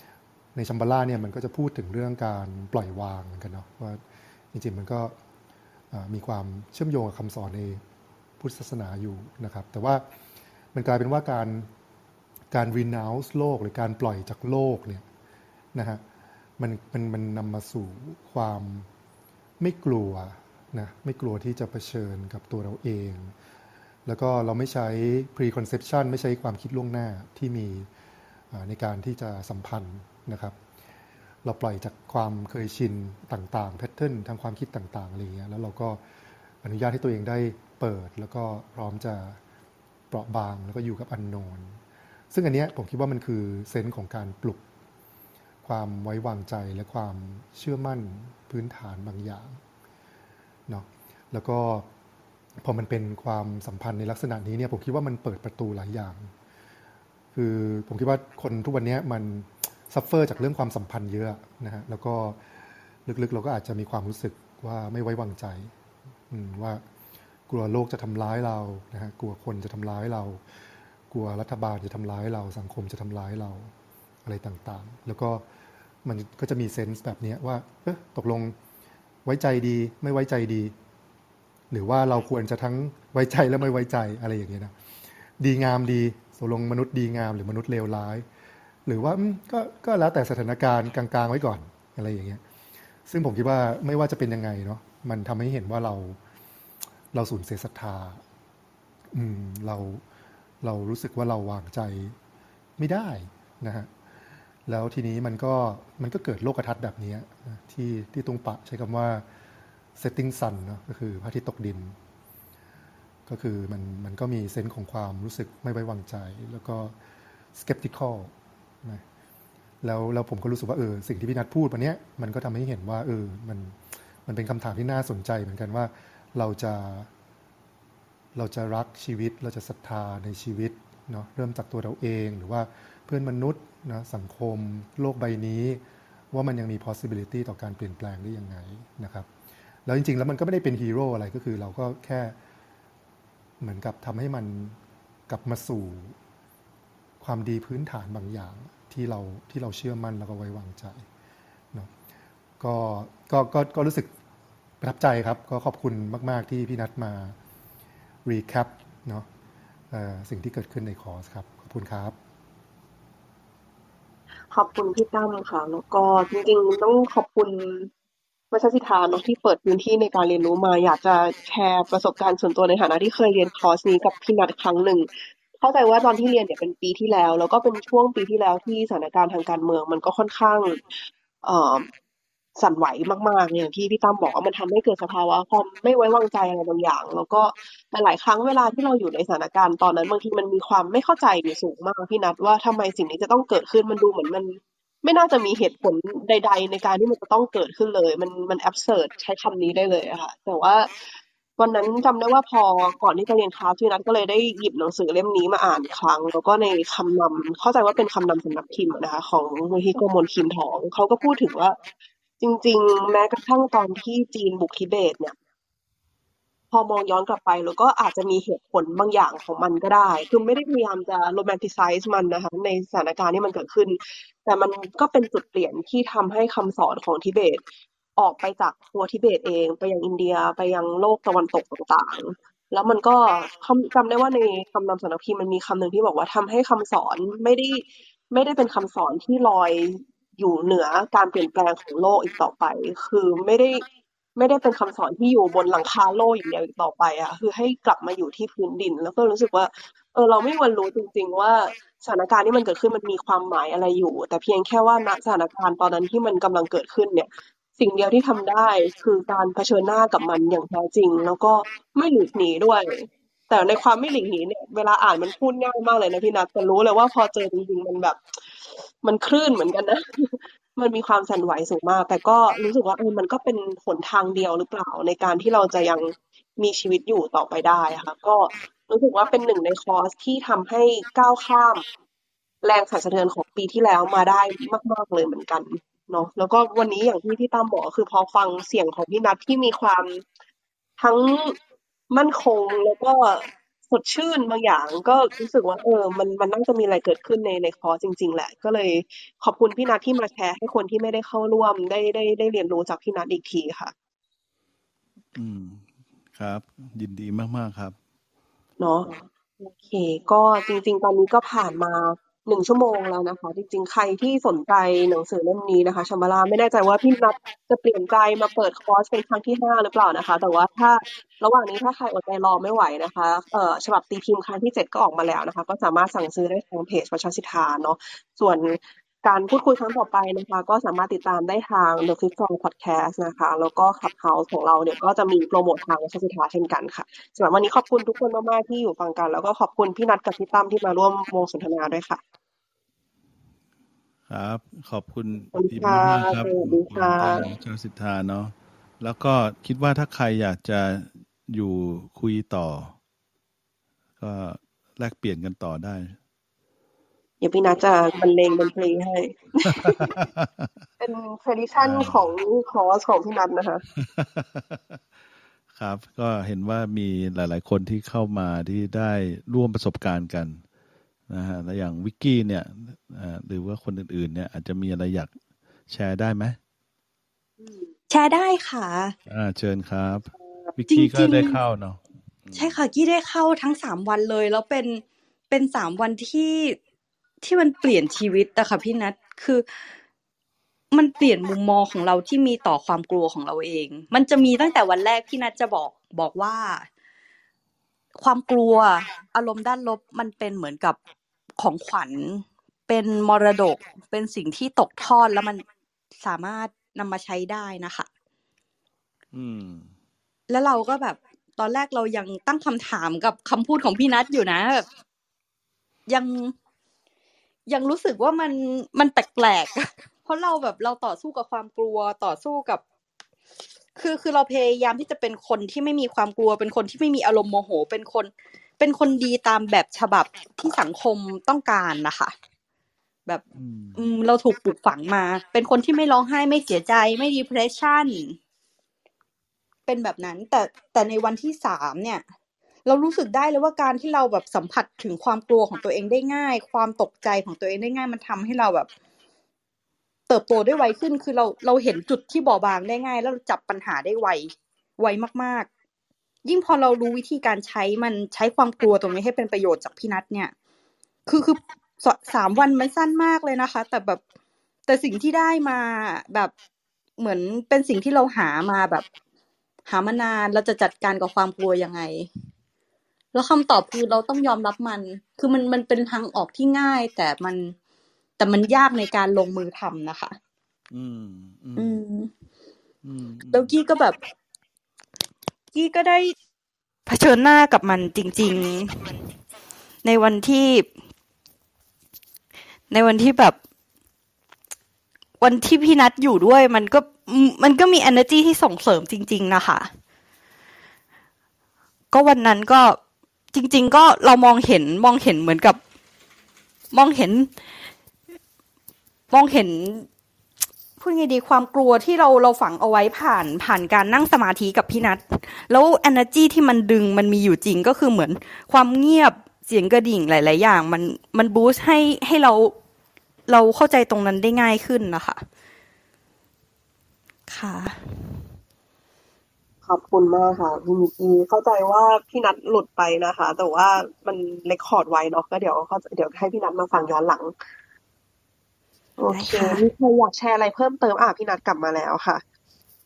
ในชัมบาร่าเนี่ยมันก็จะพูดถึงเรื่องการปล่อยวางเหมือนกันเนาะว่าจริงๆมันก็มีความเชื่อมโยงกับคำสอนใน พุทธศาสนาอยู่นะครับ แต่ว่ามันกลายเป็นว่าการการ renounce โลกหรือการปล่อยจากโลกเนี่ยนะฮะมันมันมันนำมาสู่ความไม่กลัวนะไม่กลัวที่จะเผชิญกับตัวเราเอง แล้วก็เราไม่ใช้ preconception ไม่ใช้ความคิดล่วงหน้าที่มีในการที่จะสัมพันธ์นะครับ เราปล่อยจากความเคยชินต่างๆแพทเทิร์นทางความคิดต่างๆอะไรเงี้ยแล้วเราก็อนุญาตให้ตัวเองได้ เปิด แล้วก็พร้อมจะเปราะบางแล้วก็อยู่กับอันโนนซึ่งอันนี้ผมคิดว่ามันคือเซนส์ของการปลุก ความไว้วางใจและความเชื่อมั่นพื้นฐานบางอย่างเนาะแล้วก็พอมันเป็นความสัมพันธ์ในลักษณะนี้เนี่ยผมคิดว่ามันเปิดประตูหลายอย่าง คือผมคิดว่าคนทุกวันนี้มันซัฟเฟอร์จากเรื่องความสัมพันธ์เยอะนะฮะแล้วก็ลึกๆเราก็อาจจะมีความรู้สึกว่าไม่ไว้วางใจว่า กลัวโลกจะทำร้ายเรานะฮะกลัวคนจะทำร้ายเรา กลัวรัฐบาลจะทำร้ายเรา สังคมจะทำร้ายเราอะไรต่างๆ แล้วก็มันก็จะมีเซนส์แบบนี้ว่าเออตกลงไว้ใจดีไม่ไว้ใจดี หรือว่าเราควรจะทั้งไว้ใจและไม่ไว้ใจอะไรอย่างเงี้ยนะดีงามดีตกลงมนุษย์ดีงามหรือมนุษย์เลวร้าย หรือว่าก็ก็แล้วแต่สถานการณ์กลางๆไว้ก่อนอะไรอย่างเงี้ยซึ่งผมคิดว่าไม่ว่าจะเป็นยังไงเนาะมันทำให้เห็นว่าเรา เราสูญเสียศรัทธา อืม เราเรารู้สึกว่าเราวางใจไม่ได้นะฮะแล้วทีนี้มันก็มันก็เกิดโลกทัศน์แบบนี้ที่ที่ตรงปะใช้คำว่า setting sun เนาะก็คือพระอาทิตย์ตกดิน ก็คือมันมันก็มีเซนส์ของความรู้สึกไม่ไว้วางใจ แล้วก็ skeptical นะแล้วแล้วผมก็รู้สึกว่าเออสิ่งที่พี่นัทพูดวันนี้มันก็ทำให้เห็นว่าเออมันมันเป็นคำถามที่น่าสนใจเหมือนกันว่า เราจะเราจะรักชีวิตเราจะศรัทธาในชีวิตเนาะเริ่มจากตัวเราเองหรือว่าเพื่อนมนุษย์นะสังคมโลกใบนี้ ว่ามันยังมี possibility ต่อการเปลี่ยนแปลงได้ยังไงนะครับแล้วจริงๆ แล้วมันก็ไม่ได้เป็นฮีโร่อะไรก็คือเราก็แค่เหมือนกับทำให้มันกลับมาสู่ความดีพื้นฐานบางอย่างที่เราที่เราเชื่อมั่นแล้วก็ไว้วางใจเนาะก็ก็ก็ก็รู้สึก ประทับใจครับ ก็ขอบคุณมาก ๆ ที่พี่นัทมารีแคปเนาะสิ่งที่เกิดขึ้นในคอร์สครับ ขอบคุณครับ ขอบคุณพี่ตั้มค่ะ แล้วก็จริง ๆ ต้องขอบคุณวัชสิทาเนาะที่เปิดพื้นที่ในการเรียนรู้มา อยากจะแชร์ประสบการณ์ส่วนตัวในฐานะที่เคยเรียนคอร์สนี้กับพี่นัทครั้งหนึ่งเข้าใจว่าตอนที่เรียนเนี่ยเป็นปีที่แล้ว แล้วก็เป็นช่วงปีที่แล้วที่สถานการณ์ทางการเมือง มันก็ค่อนข้างเอ่อ สั่นไหวมากๆ อย่างที่พี่ตั้มบอกว่ามันทำให้เกิดสภาวะความไม่ไว้วางใจอะไรบางอย่าง แล้วก็หลายครั้งเวลาที่เราอยู่ในสถานการณ์ตอนนั้นบางทีมันมีความไม่เข้าใจอยู่สูงมากพี่นัทว่าทำไมสิ่งนี้จะต้องเกิดขึ้นมันดูเหมือนมันไม่น่าจะมีเหตุผลใด ๆ ในการที่มันจะต้องเกิดขึ้นเลย มันมันแอบเสิร์ใช้คำนี้ได้เลยค่ะ แต่ว่าวันนั้นจำได้ว่าพอก่อนที่จะเรียนคลาสพี่นัทก็เลยได้หยิบหนังสือเล่มนี้มาอ่านครั้ง แล้วก็ในคำนำเข้าใจว่าเป็นคำนำสำนักพิมพ์นะคะ ของมูลที่โกมลคิมทองเขาก็พูดถึงว่า จริง ๆ แม้กระทั่งตอนที่จีนบุกทิเบตเนี่ย พอมองย้อนกลับไปแล้วก็อาจจะมีเหตุผลบางอย่างของมันก็ได้ คือไม่ได้พยายามจะโรแมนติไซส์มันนะคะ ในสถานการณ์ที่มันเกิดขึ้น แต่มันก็เป็นจุดเปลี่ยนที่ทำให้คำสอนของทิเบต ออกไปจากตัวทิเบตเอง ไปยังอินเดียไปยังโลกตะวันตกต่างๆ แล้วมันก็จำได้ว่าในคำนำสารพีมันมีคำหนึ่งที่บอกว่าทำให้คำสอนไม่ได้ไม่ได้เป็นคำสอนที่ลอย อยู่เหนือการเปลี่ยนแปลงของโลกอีกต่อไป คือไม่ได้ไม่ได้เป็นคำสอนที่อยู่บนหลังคาโลกอย่างเดียวอีกต่อไปอะคือให้กลับมาอยู่ที่พื้นดิน แล้วก็รู้สึกว่า เออเราไม่ควันรู้จริง ๆ ว่าสถานการณ์ที่มันเกิดขึ้นมันมีความหมายอะไรอยู่ แต่เพียงแค่ว่าณสถานการณ์ตอนนั้นที่มันกำลังเกิดขึ้นเนี่ย สิ่งเดียวที่ทำได้คือการเผชิญหน้ากับมันอย่างแท้จริง แล้วก็ไม่หลีกหนีด้วย แต่ในความไม่หลีกหนีเนี่ยเวลาอ่านมันพูดง่ายมากเลยนะพี่นัทแต่รู้เลยว่าพอเจอจริงๆมันแบบ มันคลื่นเหมือนกันนะ มันมีความสั่นไหวสูงมาก แต่ก็รู้สึกว่าเออมันก็เป็นหนทางเดียวหรือเปล่าในการที่เราจะยังมีชีวิตอยู่ต่อไปได้ค่ะ ก็รู้สึกว่าเป็นหนึ่งในคอร์สที่ทำให้ก้าวข้าม แรงสั่นสะเทือนของปีที่แล้วมาได้มาก ๆเลยเหมือนกันเนาะแล้วก็วันนี้อย่างที่พี่ตั้มบอกคือพอฟังเสียงของพี่นัทที่มีความทั้งมั่นคงแล้วก็ สดชื่นบางอย่างก็รู้สึกว่า เออ มันมันน่าจะมีอะไรเกิดขึ้นในในคอร์สจริง ๆ แหละ ก็เลยขอบคุณพี่นัทที่มาแชร์ให้คนที่ไม่ได้เข้าร่วมได้ได้ได้เรียนรู้จากพี่นัทอีกทีค่ะ อืมครับ ยินดีมาก ๆ ครับ เนาะโอเค ก็จริง ๆ ตอนนี้ก็ผ่านมา หนึ่งชั่วโมงแล้วนะคะ จริงๆ ใครที่สนใจหนังสือเล่มนี้นะคะชัมบาราไม่แน่ใจว่าพี่นัทจะเปลี่ยนใจมาเปิดคอร์สเป็นครั้งที่ห้าหรือเปล่านะคะ แต่ว่าถ้าระหว่างนี้ถ้าใครอดใจรอไม่ไหวนะคะเอ่อฉบับตีพิมพ์ครั้งที่เจ็ดก็ออกมาแล้วนะคะ ก็สามารถสั่งซื้อได้ทางเพจประชาสิทธาเนาะส่วนการพูดคุยครั้งต่อไปนะคะ ก็สามารถติดตามได้ทาง The f i f t Song Podcast นะคะ แล้วก็ Clubhouse ของเราเนี่ยก็จะมีโปรโมททางชสิทธาเช่นกันค่ะสำหรับวันนี้ขอบคุณทุกคนมากๆที่อยู่ฟังกัน แล้วก็ขอบคุณพี่นัทกับพี่ตั้มที่มาร่วมวงสนทนาด้วยค่ะ ครับ ขอบคุณขอบคุณพี่ค่ะมากครับสวัสดีค่ะเจ้าสิทธาเนาะแล้วก็คิดว่าถ้าใครอยากจะอยู่คุยต่อ ก็แลกเปลี่ยนกันต่อได้ เดี๋ยวพี่นัทจะบรรเลงดนตรีให้ เป็น tradition อ่าของคอร์สของพี่นัทนะคะ ครับ ก็เห็นว่ามีหลาย ๆ คนที่เข้ามาที่ได้ร่วมประสบการณ์กัน นะฮะและอย่างวิกกี้เนี่ยอ่าหรือว่าคนอื่นๆ เนี่ย อาจจะมีอะไรอยากแชร์ได้ไหมแชร์ได้ค่ะ อ่าเชิญครับวิกจริกี้งก็ๆได้เข้าเนาะใช่ค่ะกี้ได้เข้าทั้งสามวันเลย แล้วเป็นเป็นสามวันที่ที่มันเปลี่ยนชีวิตอะค่ะพี่นัทคือมันเปลี่ยนมุมมองของเราที่มีต่อความกลัวของเราเอง มันจะมีตั้งแต่วันแรกพี่นัทจะบอกบอกว่า ความกลัวอารมณ์ด้านลบมันเป็นเหมือนกับของขวัญ เป็นมรดก เป็นสิ่งที่ตกทอดแล้วมันสามารถนำมาใช้ได้นะคะอืม แล้วเราก็แบบ ตอนแรกเรายังตั้งคำถามกับคำพูดของพี่นัทอยู่นะแบบยังยังรู้สึกว่ามันมันแปลกๆเพราะเราแบบเราต่อสู้กับความกลัวต่อสู้กับ คือคือเราพยายามที่จะเป็นคนที่ไม่มีความกลัว เป็นคนที่ไม่มีอารมณ์โมโห เป็นคน เป็นคนดีตามแบบฉบับที่สังคมต้องการนะคะ แบบอืมอืมเราถูกปลูกฝังมา เป็นคนที่ไม่ร้องไห้ไม่เสียใจไม่ depression เป็นแบบนั้น แต่แต่ในวันที่สามเนี่ย เรารู้สึกได้เลยว่าการที่เราแบบสัมผัสถึงความกลัวของตัวเองได้ง่าย ความตกใจของตัวเองได้ง่าย มันทำให้เราแบบ เติบโตได้ไวขึ้นคือเราเราเห็นจุดที่บอบบางได้ง่าย แล้วจับปัญหาได้ไวไวมากๆ ยิ่งพอเรารู้วิธีการใช้มันใช้ความกลัวตรงนี้ให้เป็นประโยชน์จากพี่นัทเนี่ย คือคือสสามวันมันสั้นมากเลยนะคะ แต่แบบแต่สิ่งที่ได้มาแบบเหมือนเป็นสิ่งที่เราหามาแบบ หามานานเราจะจัดการกับความกลัวยังไง แล้วคำตอบคือเราต้องยอมรับมัน คือมันมันเป็นทางออกที่ง่าย แต่มัน แต่มันยากในการลงมือทำนะคะอืมอืมอืม อืมแล้วกี้ก็แบบ กี้ก็ได้เผชิญหน้ากับมันจริง ๆ ในวันที่ ในวันที่แบบ วันที่พี่นัดอยู่ด้วย มันก็อืมมันก็มี energy ที่ส่งเสริมจริง ๆ นะคะ ก็วันนั้นก็จริง ๆ ก็เรามองเห็นมองเห็นเหมือนกับ มองเห็น มองเห็นพูดไงดีความกลัวที่เราเราฝังเอาไว้ผ่านผ่านการนั่งสมาธิกับพี่นัทแล้ว energy ที่มันดึงมันมีอยู่จริงก็คือเหมือนความเงียบเสียงกระดิ่งหลาย ๆ อย่าง มันมันบูสต์ให้ให้เราเราเข้าใจตรงนั้นได้ง่ายขึ้นนะคะ ค่ะ ขอบคุณมากค่ะพี่มิกกี้เข้าใจว่าพี่นัทหลุดไปนะคะ แต่ว่ามันเรคคอร์ดไว้เนาะก็เดี๋ยวเดี๋ยวให้พี่นัทมาฟังย้อนหลัง โอเคได้ค่ะมีใครอยากแชร์อะไรเพิ่มเติมอะพี่นัทกลับมาแล้วค่ะ